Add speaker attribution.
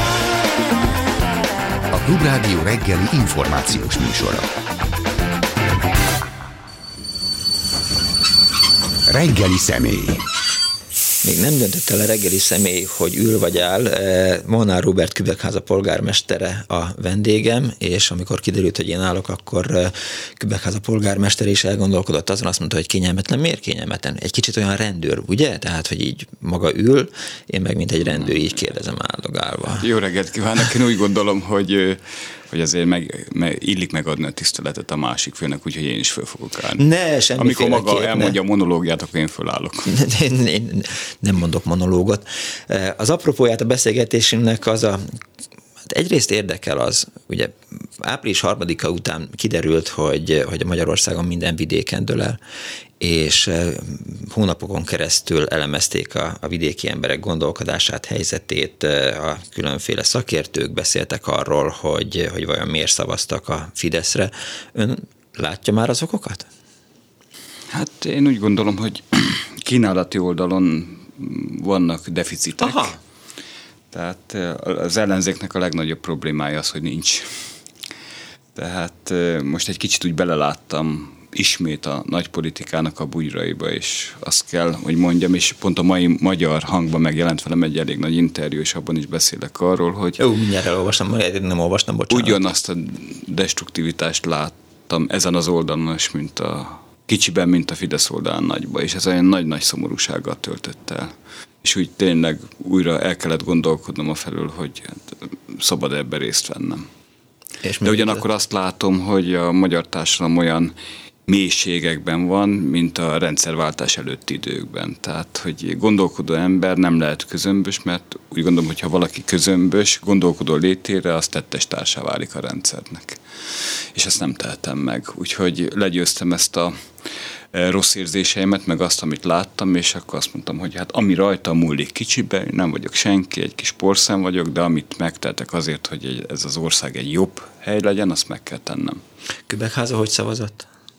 Speaker 1: A Klubrádió reggeli információs műsora. Reggeli személy.
Speaker 2: Még nem döntött el a reggeli személy, hogy ül vagy áll. Eh, Molnár Robert Kübekháza polgármestere a vendégem, és amikor kiderült, hogy én állok, akkor eh, Kübekháza polgármester is elgondolkodott azon, azt mondta, hogy kényelmetlen. Miért kényelmetlen? Egy kicsit olyan rendőr, ugye? Tehát, hogy így maga ül, én meg mint egy rendőr így kérdezem áldogálva.
Speaker 3: Jó reggelt kívánok! Én úgy gondolom, hogy hogy azért meg, meg, illik megadni a tiszteletet a másik főnek, úgyhogy én is föl fogok állni.
Speaker 2: Ne, semmi
Speaker 3: Amikor maga elmondja ne. a monológiát, akkor én fölállok.
Speaker 2: Én, én nem mondok monológot. Az apropóját a beszélgetésünknek az a Hát egyrészt érdekel az, ugye április harmadika után kiderült, hogy, hogy Magyarországon minden vidéken dől el, és hónapokon keresztül elemezték a, a vidéki emberek gondolkodását, helyzetét, a különféle szakértők beszéltek arról, hogy, hogy vajon miért szavaztak a Fideszre. Ön látja már az okokat?
Speaker 3: Hát én úgy gondolom, hogy kínálati oldalon vannak deficitek. Aha. Tehát az ellenzéknek a legnagyobb problémája az, hogy nincs. Tehát most egy kicsit úgy beleláttam ismét a nagy politikának a bugyraiba, és azt kell, hogy mondjam, és pont a mai magyar hangban megjelent velem egy elég nagy interjú, és abban is beszélek arról, hogy...
Speaker 2: Jó, mindjárt elolvastam, nem olvastam, bocsánat.
Speaker 3: Ugyanazt a destruktivitást láttam ezen az oldalon is, mint a kicsiben, mint a Fidesz oldalán nagyba, és ez olyan nagy-nagy szomorúsággal töltött el. És úgy tényleg újra el kellett gondolkodnom a felül, hogy hát, szabad ebben részt vennem. És De ugyanakkor azt látom, hogy a magyar társadalom olyan mélységekben van, mint a rendszerváltás előtti időkben. Tehát, hogy gondolkodó ember nem lehet közömbös, mert úgy gondolom, hogy ha valaki közömbös, gondolkodó létére, az tettes társá válik a rendszernek. És ezt nem tehetem meg. Úgyhogy legyőztem ezt a e, rossz érzéseimet, meg azt, amit láttam, és akkor azt mondtam, hogy hát ami rajta múlik kicsibe, nem vagyok senki, egy kis porszem vagyok, de amit megtehetek azért, hogy ez az ország egy jobb hely legyen, azt meg kell tennem.
Speaker 2: Kübekháza hogy szavazott?